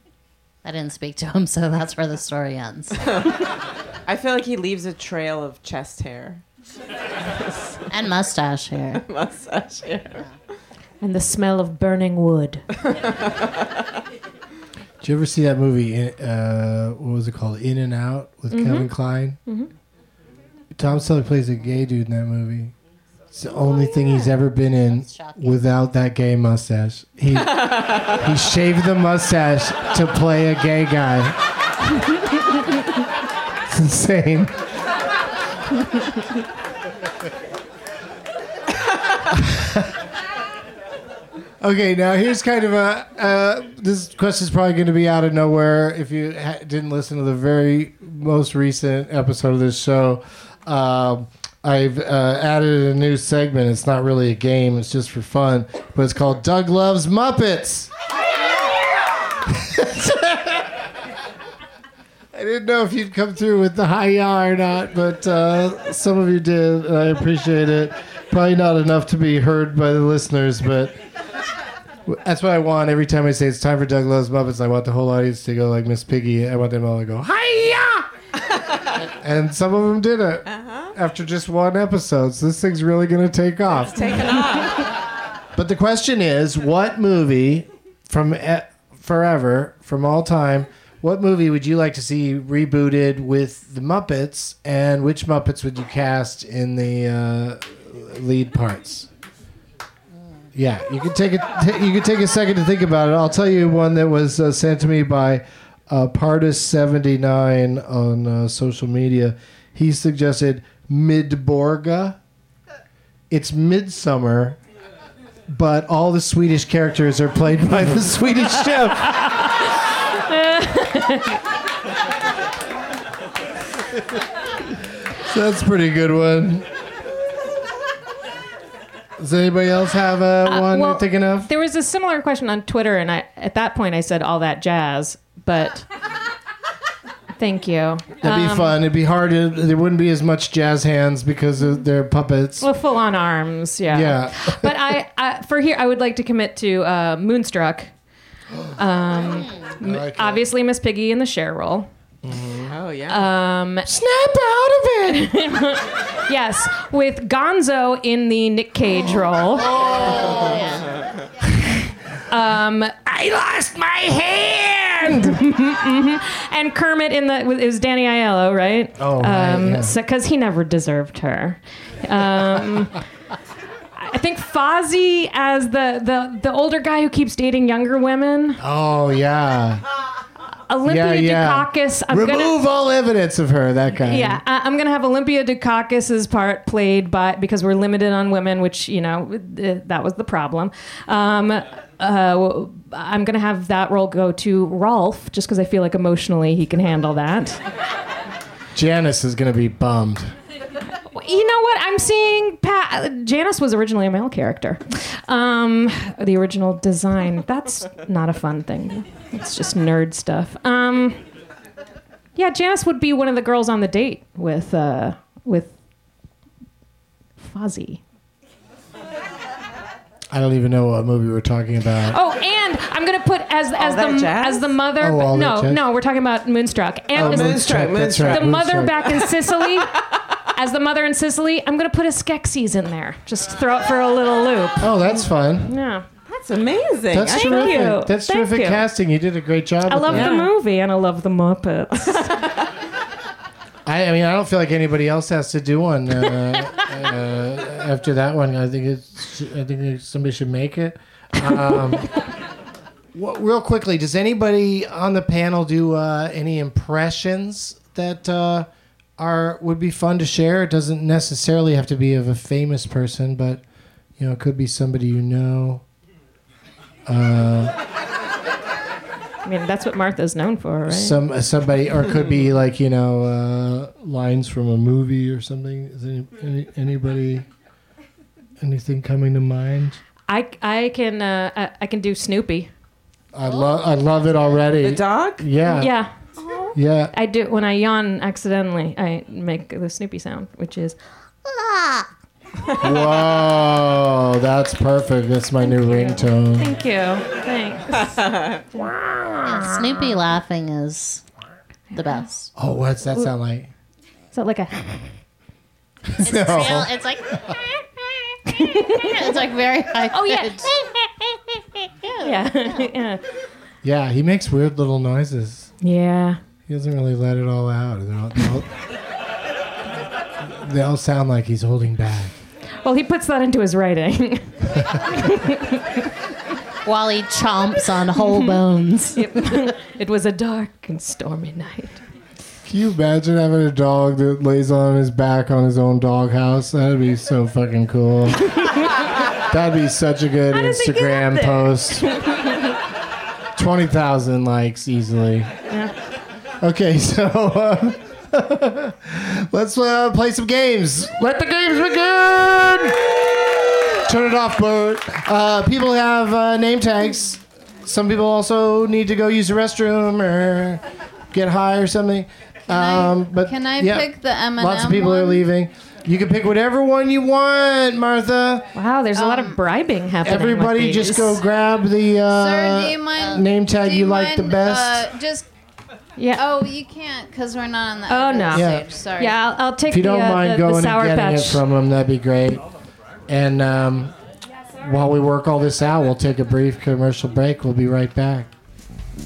I didn't speak to him, so that's where the story ends. I feel like he leaves a trail of chest hair, And mustache hair. mustache hair. and the smell of burning wood. Did you ever see that movie? In- Uh, what was it called? In and Out with Kevin Klein. Tom Selleck plays a gay dude in that movie. It's the only thing he's ever been in shocking. without that gay mustache. He he shaved the mustache to play a gay guy. it's insane. Okay, now here's kind of a. Uh, this question is probably going to be out of nowhere if you ha- didn't listen to the very most recent episode of this show. Um, I've uh, added a new segment. It's not really a game, it's just for fun, but it's called Doug Loves Muppets. I didn't know if you'd come through with the high ya or not, but uh, some of you did, and I appreciate it. Probably not enough to be heard by the listeners, but. That's what I want every time I say it's time for Doug Loves Muppets. I want the whole audience to go like Miss Piggy. I want them all to go hiya, and some of them did it after just one episode. So this thing's really going to take off. Taking off. But the question is, what movie from e- forever, from all time, what movie would you like to see rebooted with the Muppets, and which Muppets would you cast in the uh, lead parts? Yeah, you can take a t- you can take a second to think about it. I'll tell you one that was uh, sent to me by uh, Partis seventy nine on uh, social media. He suggested Midborga. It's Midsummer, but all the Swedish characters are played by the Swedish chef. so that's a pretty good one. Does anybody else have a Uh, one well, you're thinking of? There was a similar question on Twitter, and I at that point I said all that jazz, but thank you. That'd be Um, fun. It'd be hard. To, there wouldn't be as much jazz hands because of their puppets. Well, full on arms, yeah. yeah. but I, I for here I would like to commit to uh, Moonstruck. Um, Mm. I like it. Mm-hmm. obviously Miss Piggy in the share role. Oh yeah. Um, Snap out of it. yes, with Gonzo in the Nick Cage role. Oh, um, I lost my hand. Mhm. And Kermit in the it was Danny Aiello, right? Oh, right, um, yeah. because he never deserved her. Um, I think Fozzie as the, the the older guy who keeps dating younger women. Oh yeah. Olympia yeah. Dukakis. I'm Remove gonna, all evidence of her. That guy. yeah, I, I'm gonna have Olympia Dukakis's part played by because we're limited on women, which you know uh, that was the problem. Um, uh, I'm gonna have that role go to Rolf just because I feel like emotionally he can handle that. Janice is gonna be bummed. You know what? I'm seeing pa- Janice was originally a male character, um, the original design. That's not a fun thing. It's just nerd stuff. Um, yeah, Janice would be one of the girls on the date with uh, with Fozzie. I don't even know what movie we're talking about. Oh, and I'm gonna put as as That the Jazz? as the mother. Oh, All no, That Jazz? Oh, no, we're talking about Moonstruck and as Moonstruck, Uh, That's Moonstruck. right, Oh, the mother Moonstruck. back in Sicily. As the mother in Sicily, I'm gonna put a Skeksis in there. Just throw it for a little loop. Oh, that's fun. Yeah. That's amazing. That's I- terrific. you. That's Thank terrific you. casting. You did a great job. I with love that. the movie and I love the Muppets. I, I mean, I don't feel like anybody else has to do one uh, uh, after that one. I think it's. I think it's- somebody should make it. Um, what, real quickly, does anybody on the panel do uh, any impressions that uh, are would be fun to share? It doesn't necessarily have to be of a famous person, but you know, it could be somebody you know. I mean, that's what Martha's known for, right? Some uh, somebody, or it could be like you know uh, lines from a movie or something. Is any, any, anybody anything coming to mind? I, I can uh, I, I can do Snoopy. I love I love it already. the dog. yeah, yeah, yeah, I do. When I yawn accidentally, I make the Snoopy sound, which is Whoa, that's perfect. That's my new ringtone. thank you, thanks. Snoopy laughing is the best. Oh, what's that sound like? Is that like a? It's, No. real- it's like it's like very high. Oh yeah, pitched. yeah, yeah. Yeah, he makes weird little noises. yeah. He doesn't really let it all out. They're all, they all, they all sound like he's holding back. Well, he puts that into his writing. While he chomps on whole bones. it was a dark and stormy night. Can you imagine having a dog that lays on his back on his own doghouse? That'd be so fucking cool. That'd be such a good does it get up Instagram there? post. 20,000 likes easily. Okay, so uh, let's uh, play some games. Let the games begin! Turn it off, Bert. Uh, people have uh, name tags. Some people also need to go use the restroom or get high or something. um, but Can I yeah, pick the M&M Lots of people are one? leaving. You can pick whatever one you want, Martha. Wow, there's a lot of bribing happening. with Everybody, these. just go grab the Sir, do uh, you mind? name tag do you, like the mind, best. Uh, just Yeah. oh, you can't because we're not on the. Oh, other no. stage, Yeah. Sorry. Yeah, I'll, I'll take if you the, don't uh, mind the, the going sour and getting patch. it from them, that'd be great. And um, while we work all this out, we'll take a brief commercial break. We'll be right back.